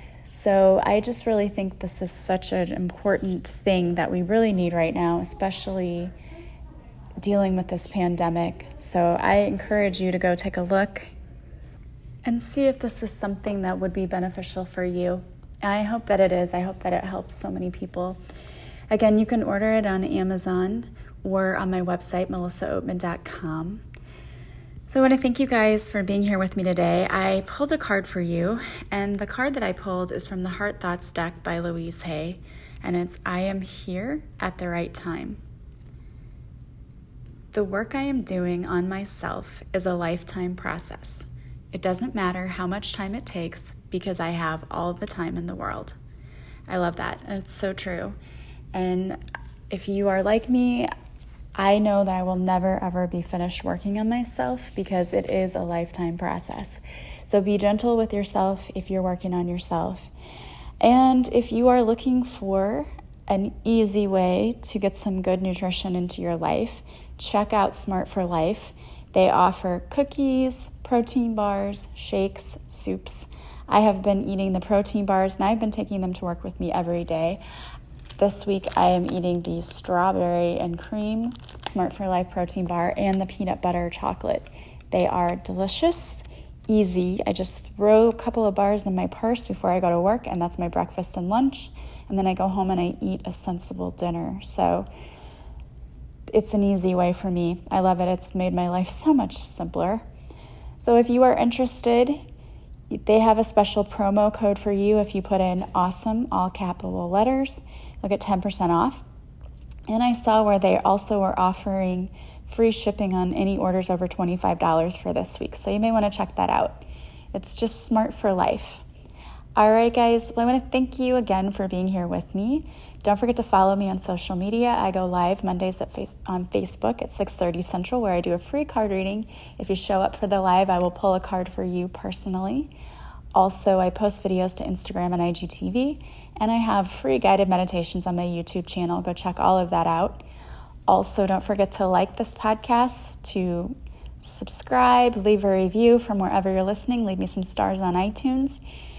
So I just really think this is such an important thing that we really need right now, especially dealing with this pandemic. So I encourage you to go take a look and see if this is something that would be beneficial for you. I hope that it is. I hope that it helps so many people. Again, you can order it on Amazon or on my website, melissaoatman.com. So, I want to thank you guys for being here with me today. I pulled a card for you, and the card that I pulled is from the Heart Thoughts deck by Louise Hay, and it's I am here at the right time. The work I am doing on myself is a lifetime process. It doesn't matter how much time it takes because I have all the time in the world. I love that, it's so true. And if you are like me, I know that I will never ever be finished working on myself because it is a lifetime process. So be gentle with yourself if you're working on yourself. And if you are looking for an easy way to get some good nutrition into your life, check out Smart for Life. They offer cookies, protein bars, shakes, soups. I have been eating the protein bars and I've been taking them to work with me every day. This week I am eating the strawberry and cream Smart for Life protein bar and the peanut butter chocolate. They are delicious, easy. I just throw a couple of bars in my purse before I go to work, and that's my breakfast and lunch. And then I go home and I eat a sensible dinner. So it's an easy way for me. I love it. It's made my life so much simpler. So if you are interested, they have a special promo code for you if you put in awesome, all capital letters. You'll get 10% off. And I saw where they also are offering free shipping on any orders over $25 for this week. So you may want to check that out. It's just smart for life. All right, guys. Well, I want to thank you again for being here with me. Don't forget to follow me on social media. I go live Mondays at face- on Facebook at 6:30 Central, where I do a free card reading. If you show up for the live, I will pull a card for you personally. Also, I post videos to Instagram and IGTV, and I have free guided meditations on my YouTube channel. Go check all of that out. Also, don't forget to like this podcast, to subscribe, leave a review from wherever you're listening, leave me some stars on iTunes.